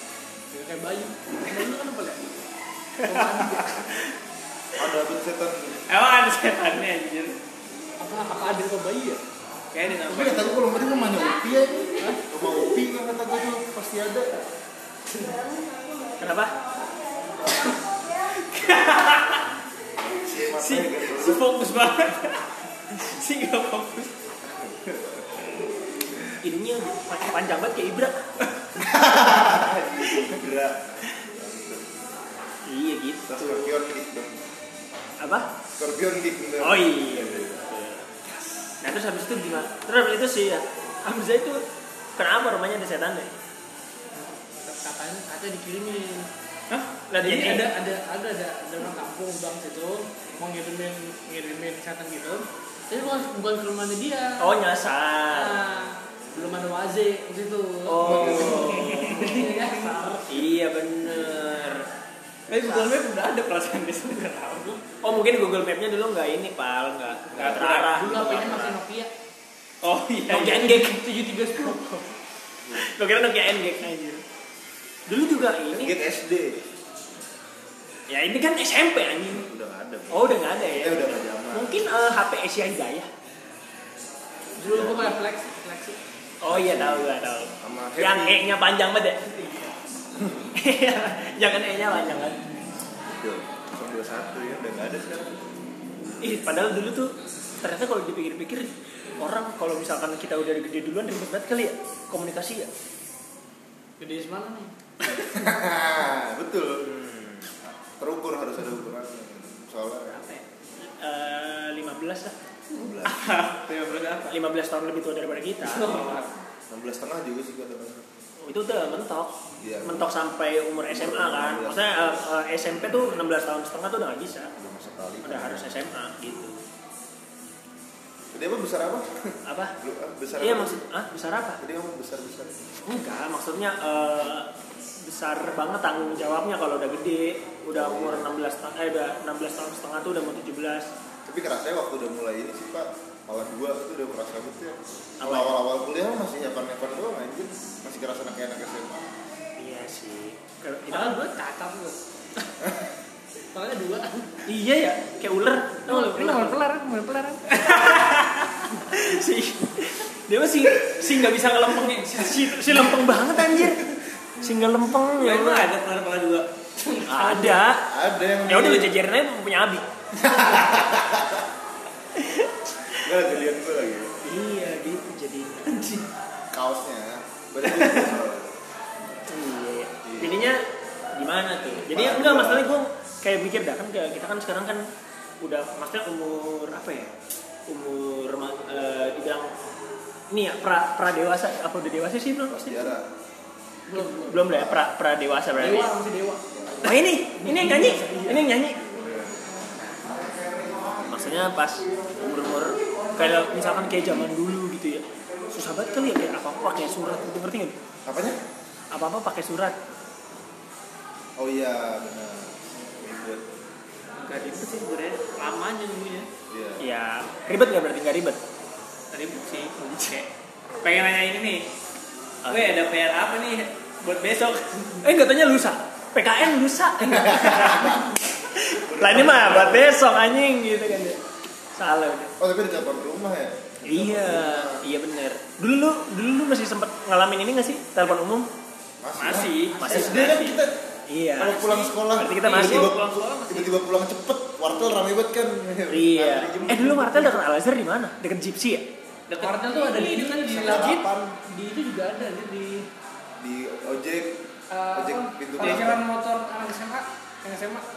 Ya, kayak bayu bayu kan apa ya Rumah aja. Ada abis setan. Emang ada setannya anjir. apa apa ada rumah bayu ya Kayaknya Tapi nampak. kata gue kalau mending rumahnya Upi ya. Rumah Upi kan kata gue tuh pasti ada. Kenapa? Si, si fokus banget. si gak fokus. Ininya panjang, panjang banget kayak Ibra. Gerak. Iya gitu. Kita Scorpion Geek dong. Apa? Scorpion Geek bener. Oh iya. Nah terus habis itu gimana? Terus habis itu sih ya. Hamzah itu kenapa rumahnya ada setan deh? katanya katanya dikirimin Hah? Lah Jadi dia- ada ada ada ada ada orang kampung bang situ mau ngirimin ngirimin setan gitu. Tapi bukan bukan ke rumahnya dia. Oh nyasar. Nah, belum ada waze di situ. Oh. Iya, Sar. iya bener. Tapi Google Map udah ada perasaan di sini. Gak tahu. Oh mungkin Google Map-nya dulu nggak ini pal, nggak nggak Nggak terarah. Dulu gitu, HP-nya nggak masih terarah. Nokia. Oh iya. Nokia iya. NGEK. Tujuh tiga sepuluh. Lo kira Nokia NGEK anjir. Dulu juga ini. Mungkin SD. Ya ini kan SMP anjing. Udah nggak ada. Oh udah nggak ada ya. Ya udah nggak zaman. Mungkin eh, HP Asia Jaya. Dulu gue pakai flex, flex. Oh iya tahu gua tahu. Sama Yang Happy. E-nya panjang banget ya. Jangan E-nya panjang banget. Tuh, 21 ya udah nggak ada sekarang. Ih, padahal dulu tuh ternyata kalau dipikir-pikir orang kalau misalkan kita udah gede duluan ribet banget kali ya komunikasi ya. Gede semana nih? Hmm. Betul. Terukur harus ada ukuran. Soalnya ya? Eh, 15 lah. 16. Tiga belas apa? 15 tahun lebih tua daripada kita. Oh. 16 setengah juga sih kata orang. Itu udah mentok. Iya. Mentok sampai umur SMA kan. Maksudnya eh, eh, SMP tuh 16 tahun setengah tuh udah nggak bisa. Udah masuk kali. Udah harus SMA gitu. Gede apa besar apa? Apa? Lu ah, besar. Iya apa? maksud ah besar apa? Tadi kamu besar-besar. Enggak, maksudnya eh, besar banget tanggung jawabnya kalau udah gede, udah umur 16 tahun eh udah 16 tahun setengah tuh udah mau 17. Tapi kerasanya waktu udah mulai ini sih Pak malah dua itu udah kerasa gitu ya. Kalau Apa? awal-awal kuliah mah masih nyapan-nyapan doang anjir. Masih kerasa anak anak SMA. Iya sih. Ke- Padahal kita- gue cacat gue. Soalnya dua. iya ya, kayak ular. Tau nggak lu ular? pelaran, mau pelaran. si dia masih si nggak bisa ngelempengnya. Si, si, si lempeng banget anjir. Si nggak lempeng Ya ya. emang ada pelar-pelar dua. Ada. Ada yang Ya udah lu jajarin aja punya Abi. Enggak lagi lihat gue lagi. Iya, gitu jadi anjing. Kaosnya. Berarti gue soalnya. Iya. Jadinya gimana tuh? Jadi enggak masalahnya gue kayak mikir dah kan kayak kita kan sekarang kan udah maksudnya umur apa ya? Umur rema- eh, dibilang nih ya pra, pra dewasa apa udah dewasa sih belum pasti Sejarah. Belum. belum lah ya pra pra dewasa berarti. Dewa masih dewa. Nah ini ini yang nyanyi ini yang nyanyi. Maksudnya pas umur umur kalau misalkan kayak zaman dulu gitu ya susah banget kali ya kayak apa apa pakai surat gitu ngerti nggak? Apanya? Apa apa pakai surat. Oh iya benar. Ribet. Gak ribet sih sebenarnya. Lama aja nunggunya. Iya. Ya ribet nggak berarti nggak ribet. Ribet sih. Kayak pengen nanya ini nih. Gue ada PR apa nih buat besok? Eh nggak tanya lusa. PKN lusa. lah ini mah buat besok anjing gitu kan ya. Salah udah. Oh tapi udah telepon rumah ya? Iya, iya bener. Dulu lu, dulu lu masih sempet ngalamin ini gak sih? Telepon umum? Masih. Masih. SD kan kita Iya. kalau pulang sekolah Berarti kita masih. tiba-tiba Iya, Pulang sekolah masih. tiba-tiba pulang cepet wartel rame banget kan Iya. Antri jemput. Eh dulu Martel deket Al Azhar di mana? Deket Gypsy ya? Deket Wartel tuh ada di itu kan di Sama langit. delapan. Di itu juga ada dia di di ojek eh, ojek apa, pintu parkiran motor anak SMA. Yang SMA.